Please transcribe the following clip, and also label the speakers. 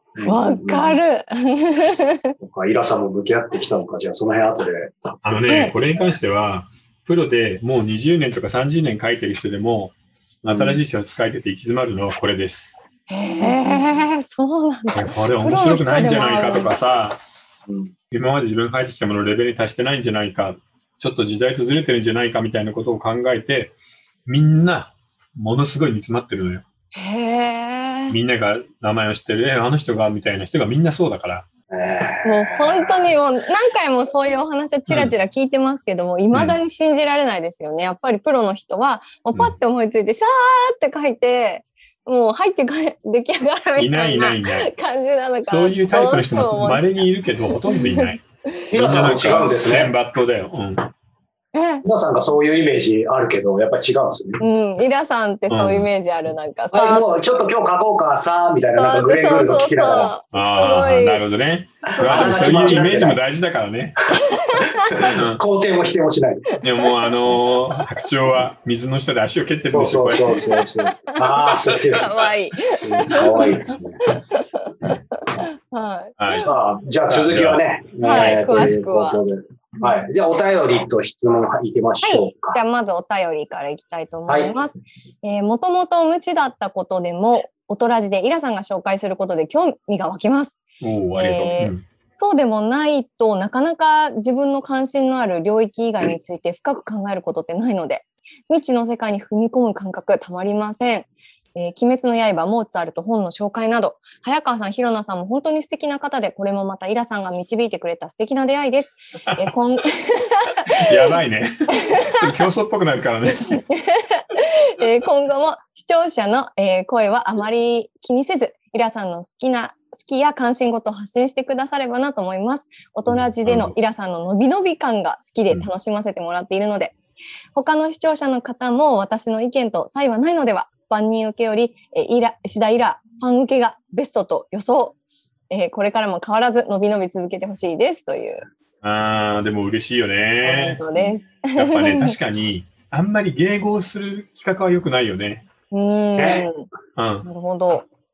Speaker 1: わか。る。
Speaker 2: そっかイラさんも向き合ってきたのか、じゃあその辺後で。
Speaker 3: あのね、これに関しては、プロでもう20年とか30年書いてる人でも、新しい小説書いてて行き詰まるのはこれです。
Speaker 1: へえ、そうなんだ。
Speaker 3: これ面白くないんじゃないかとかさ、
Speaker 2: うん
Speaker 3: 今まで自分が書いてきたもののレベルに達してないんじゃないか、ちょっと時代とずれてるんじゃないかみたいなことを考えて、みんな、ものすごい煮詰まってるのよ。
Speaker 1: へえ。
Speaker 3: みんなが名前を知ってる、え、あの人が、みたいな人がみんなそうだから。
Speaker 2: え
Speaker 1: もう本当にもう何回もそういうお話をちらちら聞いてますけども、未だに信じられないですよね。やっぱりプロの人は、もうパッて思いついて、さーって書いて、もう入ってか出来上がる
Speaker 3: いないい
Speaker 1: みたいない
Speaker 3: ないない。
Speaker 1: 感じなのか
Speaker 3: そういうタイプの人
Speaker 1: も
Speaker 3: も稀にいるけど、ほとんどいない。
Speaker 2: ー、イラさんは違うんですね。
Speaker 3: 全抜刀だよ。うん。
Speaker 1: え
Speaker 2: イラさんがそういうイメージあるけど、やっぱり違うんですね。
Speaker 1: うん、イラさんってそういうイメージある、なんかさ、
Speaker 2: あもうちょっと今日書こうかさ、みたいな、なんかグレーグルの聞きながら。
Speaker 3: ああ、なるほどね。そういうイメージも大事だからね。うん
Speaker 2: 肯定も否定もしない。
Speaker 3: でももうあのー白鳥は水の下で足を蹴ってるんですよ、
Speaker 2: そうそうそうそう。ああ、そういう。
Speaker 1: かわいい。
Speaker 2: かわいいですね。
Speaker 1: はい。
Speaker 3: はい。
Speaker 2: さあ、じゃあ続きはね。
Speaker 1: はい
Speaker 2: えー
Speaker 1: 詳しくは
Speaker 2: はい。じゃあお便りと質問いきましょうか。
Speaker 1: じゃあまずお便りからいきたいと思います。えーもともと無知だったことでも、おとらじでイラさんが紹介することで興味が湧きます。
Speaker 3: おおありがとう。
Speaker 1: えー
Speaker 3: うん
Speaker 1: そうでもないとなかなか自分の関心のある領域以外について深く考えることってないので、未知の世界に踏み込む感覚たまりません。えー鬼滅の刃、モーツァルト、本の紹介など、早川さん、広野さんも本当に素敵な方で、これもまたイラさんが導いてくれた素敵な出会いです。えー 今
Speaker 3: やばいね。ちょっと競争っぽくなるからね。
Speaker 1: えー今後も視聴者の、えー声はあまり気にせず、イラさんの好きな、好きや関心事を発信してくださればなと思います。大人じでのイラさんの伸び伸び感が好きで楽しませてもらっているので、他の視聴者の方も私の意見と差異はないのでは、万人受けより、えーイラ、石田イラ、ファン受けがベストと予想。えーこれからも変わらず伸び伸び続けてほしいですという
Speaker 3: ああ、でも嬉しいよね
Speaker 1: ン。トです。
Speaker 3: やっぱね、確かに、あんまり迎合する企画は良くないよね。
Speaker 1: うーん。
Speaker 2: ね
Speaker 3: うん。
Speaker 1: なるほど。